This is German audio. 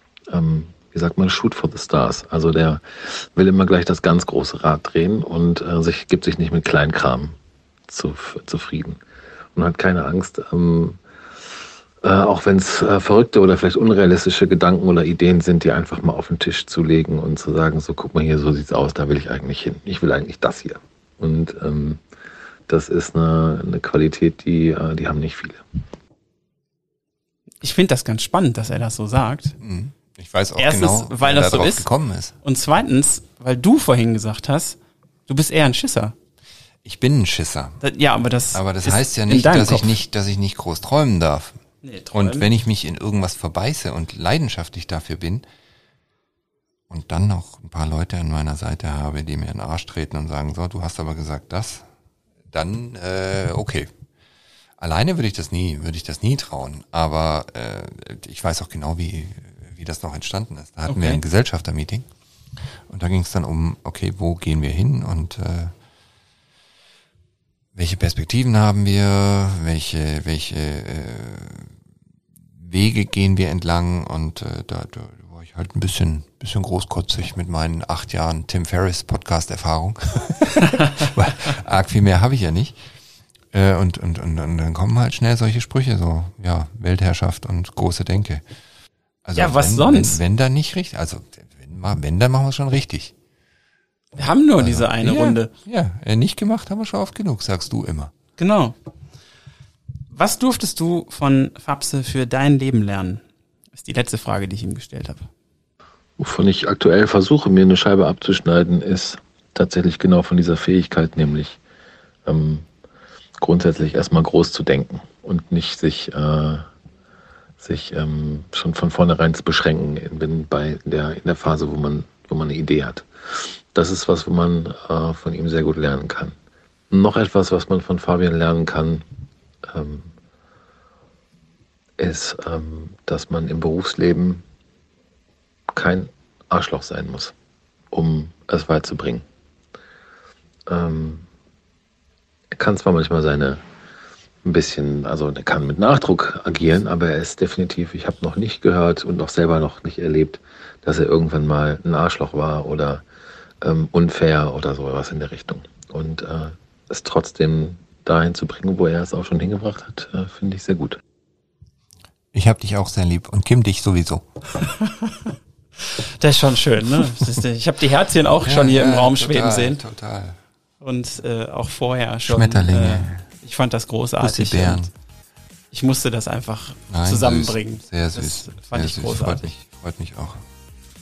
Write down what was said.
ähm, wie sagt man, shoot for the stars. Also der will immer gleich das ganz große Rad drehen und äh, sich, gibt sich nicht mit Kleinkram zu, zufrieden und hat keine Angst, ähm, äh, auch wenn es äh, verrückte oder vielleicht unrealistische Gedanken oder Ideen sind, die einfach mal auf den Tisch zu legen und zu sagen, so guck mal hier, so sieht's aus, da will ich eigentlich hin. Ich will eigentlich das hier. Und ähm, das ist eine, eine Qualität, die, äh, die haben nicht viele. Ich finde das ganz spannend, dass er das so sagt. Mhm. Ich weiß auch Erstens, genau, weil das so darauf ist. gekommen ist. Und zweitens, weil du vorhin gesagt hast, du bist eher ein Schisser. Ich bin ein Schisser. Das, ja, aber das. Aber das heißt ja nicht, dass ich Kopf. nicht, dass ich nicht groß träumen darf. Nee, träumen. Und wenn ich mich in irgendwas verbeiße und leidenschaftlich dafür bin und dann noch ein paar Leute an meiner Seite habe, die mir in den Arsch treten und sagen, so, du hast aber gesagt das, dann äh, okay. Alleine würde ich das nie, würde ich das nie trauen. Aber äh, ich weiß auch genau, wie, wie das noch entstanden ist. Da hatten wir Okay. ein Gesellschaftermeeting und da ging es dann um, okay, wo gehen wir hin und äh, welche Perspektiven haben wir, welche, welche äh, Wege gehen wir entlang und äh, da, da war ich halt ein bisschen, bisschen großkotzig mit meinen acht Jahren Tim Ferriss Podcast-Erfahrung. Weil arg viel mehr habe ich ja nicht. Äh, und, und, und, und dann kommen halt schnell solche Sprüche, so, ja, Weltherrschaft und große Denke. Also Ja, was wenn, sonst? Wenn, wenn dann nicht richtig, also wenn, mal- wenn dann machen wir es schon richtig. Wir haben nur diese eine ja, Runde. Ja, äh, nicht gemacht haben wir schon oft genug, sagst du immer. Genau. Was durftest du von Fabse für dein Leben lernen? Ist die letzte Frage, die ich ihm gestellt habe. Wovon ich aktuell versuche, mir eine Scheibe abzuschneiden, ist tatsächlich genau von dieser Fähigkeit, nämlich ähm, grundsätzlich erstmal groß zu denken und nicht sich, äh, sich ähm, schon von vornherein zu beschränken in, in, bei der, in der Phase, wo man, wo man eine Idee hat. Das ist was, wo man äh, von ihm sehr gut lernen kann. Noch etwas, was man von Fabian lernen kann, ähm, ist, ähm, dass man im Berufsleben kein Arschloch sein muss, um es weit zu bringen. Ähm, er kann zwar manchmal seine ein bisschen, also er kann mit Nachdruck agieren, aber er ist definitiv, ich habe noch nicht gehört und auch selber noch nicht erlebt, dass er irgendwann mal ein Arschloch war oder ähm, unfair oder sowas in der Richtung. Und äh, es trotzdem dahin zu bringen, wo er es auch schon hingebracht hat, äh, finde ich sehr gut. Ich hab dich auch sehr lieb und Kim dich sowieso. Das ist schon schön, ne? Ich habe die Herzchen auch schon hier im Raum schweben total, sehen. Total. Und äh, auch vorher schon. Schmetterlinge. Ich fand das großartig. Und Ich musste das einfach Nein, zusammenbringen. Süß. Sehr Das süß. fand sehr ich süß. großartig. Freut mich, freut mich auch.